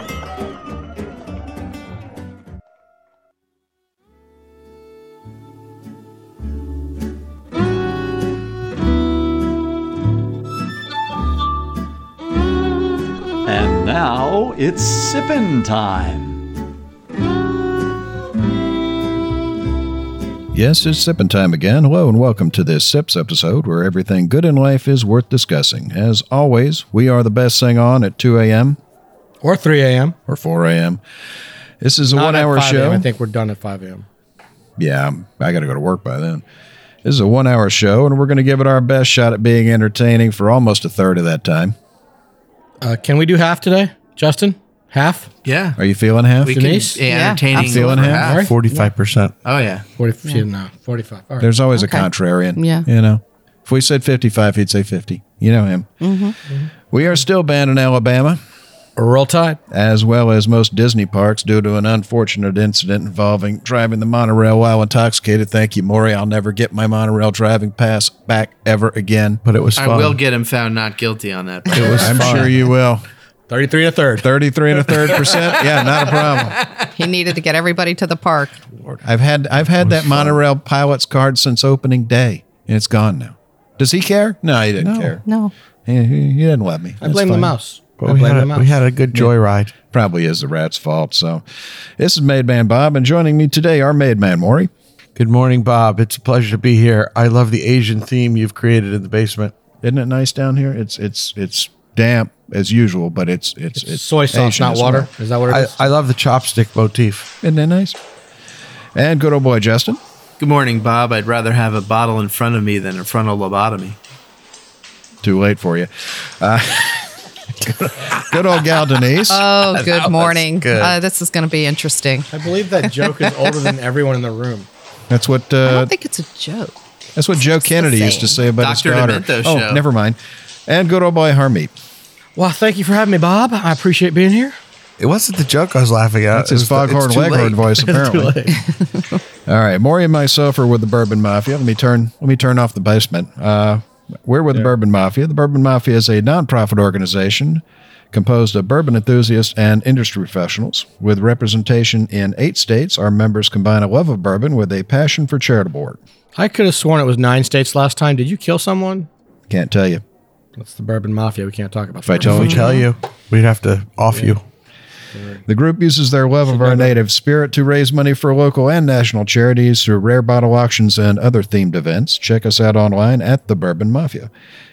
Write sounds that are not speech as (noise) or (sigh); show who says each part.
Speaker 1: And now it's sippin' time.
Speaker 2: Yes, it's sipping time again. Hello and welcome to this Sips episode where everything good in life is worth discussing. As always, we are the best thing on at 2 a.m.
Speaker 3: or 3 a.m.
Speaker 2: or 4 a.m. This is a
Speaker 3: Not
Speaker 2: one
Speaker 3: at
Speaker 2: hour
Speaker 3: 5
Speaker 2: show.
Speaker 3: a.m. I think we're done at 5 a.m.
Speaker 2: Yeah, I'm- I got to go to work by then. This is a one hour show and we're going to give it our best shot at being entertaining for almost a third of that time.
Speaker 3: Uh, can we do half today, Justin? Half?
Speaker 4: Yeah.
Speaker 2: Are you feeling half?
Speaker 4: We can
Speaker 3: Denise?
Speaker 4: be
Speaker 5: Yeah,
Speaker 4: entertaining.
Speaker 2: Feeling
Speaker 4: for
Speaker 2: him?
Speaker 4: half.
Speaker 2: Alright.
Speaker 6: Forty-five percent.
Speaker 4: Oh, yeah.
Speaker 3: 40, yeah, no, 45. All right.
Speaker 2: There's always a contrarian.
Speaker 5: Yeah.
Speaker 2: You know, if we said 55, he'd say 50. You know him. We are still banned in Alabama.
Speaker 3: Roll Tide.
Speaker 2: as well as most Disney parks due to an unfortunate incident involving driving the monorail while intoxicated. Thank you, Maury. I'll never get my monorail driving pass back ever again.
Speaker 6: But it was fun.
Speaker 4: I will get him found not guilty on that. but- (laughs)
Speaker 6: It was
Speaker 2: I'm
Speaker 6: fun.
Speaker 2: sure you will.
Speaker 3: 33 and a third.
Speaker 2: 33 and a third percent.
Speaker 4: (laughs)
Speaker 2: Yeah, not a problem.
Speaker 5: He needed to get everybody to the park.
Speaker 2: I've had I've had that monorail pilot's card since opening day, and it's gone now. Does he care? No, he didn't care.
Speaker 5: No.
Speaker 2: He, he he didn't let me.
Speaker 3: I blame the mouse.
Speaker 6: But
Speaker 3: I
Speaker 6: we,
Speaker 3: blame
Speaker 6: had
Speaker 3: the
Speaker 6: a,
Speaker 3: mouse.
Speaker 6: we had a good joyride.
Speaker 2: Probably is the rat's fault. So, this is Made Man Bob, and joining me today are Made Man Maury.
Speaker 6: Good morning, Bob. It's a pleasure to be here. I love the Asian theme you've created in the basement.
Speaker 2: Isn't it nice down here? It's it's it's damp as usual, but it's it's it's,
Speaker 3: soy sauce,
Speaker 2: Asian
Speaker 3: not
Speaker 2: as
Speaker 3: water.
Speaker 2: well.
Speaker 3: Is that what it
Speaker 6: I,
Speaker 3: is?
Speaker 6: I love the chopstick motif.
Speaker 2: Isn't that nice? And good old boy Justin.
Speaker 4: Good morning, Bob. I'd rather have a bottle in front of me than a frontal lobotomy.
Speaker 2: Too late for you. Uh, (laughs) good old gal Denise.
Speaker 5: Oh, good morning.
Speaker 6: good.
Speaker 5: Uh, this is going to be interesting.
Speaker 3: I believe that joke is older than everyone in the room.
Speaker 2: that's what
Speaker 5: I
Speaker 2: uh,
Speaker 5: don't think it's a joke.
Speaker 2: that's what Joe Kennedy
Speaker 5: the
Speaker 2: used to
Speaker 5: same.
Speaker 2: say about
Speaker 4: Dr.
Speaker 2: his daughter.
Speaker 4: Demento
Speaker 2: oh,
Speaker 4: show.
Speaker 2: never mind. And good old boy Harmeet.
Speaker 3: Well, thank you for having me, Bob. I appreciate being here.
Speaker 6: It wasn't the joke I was laughing at.
Speaker 2: That's
Speaker 6: It
Speaker 2: his
Speaker 6: was the- it's
Speaker 2: foghorn
Speaker 6: too
Speaker 2: leghorn (laughs)
Speaker 6: late.
Speaker 2: voice, apparently. (laughs) All right, Maury and myself are with the Bourbon Mafia. Let me turn. Let me turn off the basement. Uh, we're with the Bourbon Mafia. The Bourbon Mafia is a nonprofit organization composed of bourbon enthusiasts and industry professionals. With representation in eight states, our members combine a love of bourbon with a passion for charitable work.
Speaker 3: I could have sworn it was nine states last time. Did you kill someone?
Speaker 2: Can't tell you.
Speaker 3: That's the Bourbon Mafia. We can't talk about
Speaker 2: If I
Speaker 3: that.
Speaker 2: tell
Speaker 6: If we
Speaker 2: you,
Speaker 6: tell you, we'd have to off you.
Speaker 2: The group uses their love of our native spirit to raise money for local and national charities through rare bottle auctions and other themed events. Check us out online at The Bourbon Mafia.